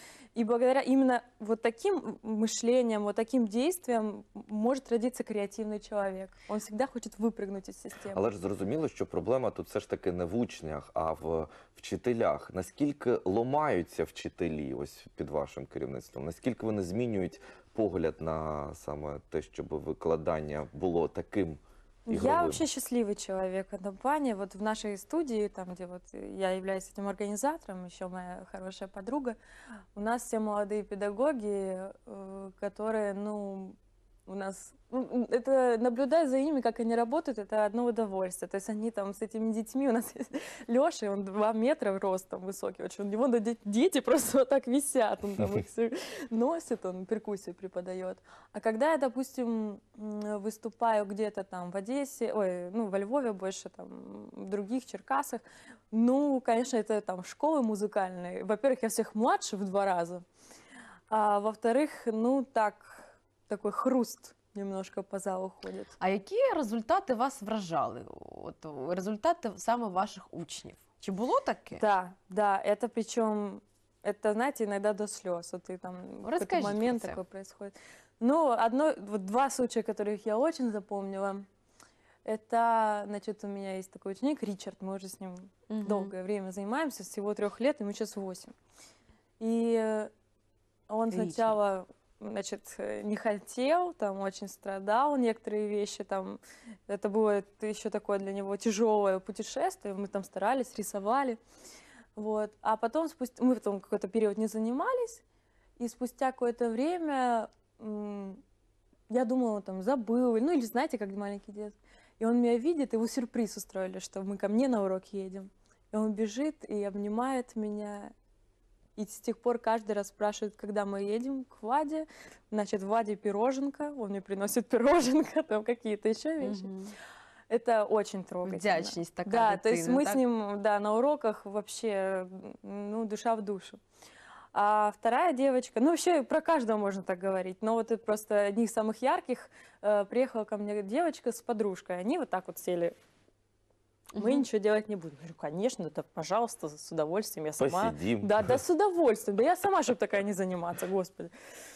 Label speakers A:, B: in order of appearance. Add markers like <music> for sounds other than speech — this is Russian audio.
A: И благодаря именно вот таким мышлениям, вот таким действиям може родитися креативний чоловік. Він завжди хоче випрыгнути із системи.
B: Але ж зрозуміло, що проблема тут все ж таки не в учнях, а в вчителях. Наскільки ломаються вчителі, ось під вашим керівництвом? Наскільки вони змінюють погляд на саме те, щоб викладання було таким?
A: Я вообще счастливый человек в этом плане. Вот в нашей студии, там, где вот я являюсь этим организатором, еще моя хорошая подруга, у нас все молодые педагоги, э, которые, ну, у нас, это наблюдая за ними, как они работают, это одно удовольствие. То есть они там с этими детьми, у нас <laughs> есть Леша, он 2 метра ростом высокий очень, у него да, де- дети просто вот так висят, он там их всё носит, он перкуссию преподает. А когда я, допустим, выступаю где-то там в Одессе, ой, ну, во Львове больше, там, в других Черкасах, ну, конечно, это там школы музыкальные. Во-первых, я всех младше в два раза, а во-вторых, ну, так, такой хруст немножко по залу ходят.
C: А які результати вас вражали? От о, результати саме ваших учнів? Чи було таке?
A: Да, да, это причем, это, знаете, иногда до слез. Вот ты там какой-то
C: Расскажите про
A: момент
C: это.
A: такой происходит. Ну, одно, вот два случая, которых я очень запомнила. Это, значит, у меня есть такой ученик, Ричард, мы уже с ним
C: Мгм.
A: долгое время занимаемся, всего трех лет, ему сейчас восемь. И он
C: Ричард.
A: сначала, значит, э, не хотел, там очень страдал, некоторые вещи там, это было еще такое для него тяжелое путешествие, мы там старались, рисовали, вот. А потом, спустя, мы потом какой-то период не занимались, и спустя какое-то время я думала, там забыл, ну или знаете, как маленький детский. И он меня видит, его сюрприз устроили, что мы ко мне на урок едем. И он бежит и обнимает меня. И с тех пор каждый раз спрашивает, когда мы едем к Ваде. Значит, Ваде пироженка, он мне приносит <laughs> пироженка, там какие-то еще вещи.
C: Мгм.
A: Это очень трогательно.
C: Вдячність така
A: Да, то есть мы
C: так?
A: с ним, да, на уроках вообще, ну, душа в душу. А вторая девочка, ну, вообще про каждого можно так говорить, но вот это просто одних самых ярких, э, приехала ко мне девочка с подружкой, они вот так вот сели, мы
C: Мгм.
A: ничего делать не будем. Я говорю, конечно, да, пожалуйста, с удовольствием, я сама.
B: Посидім.
A: Да, да, с удовольствием. Да я сама, чтобы такая не заниматься, господи.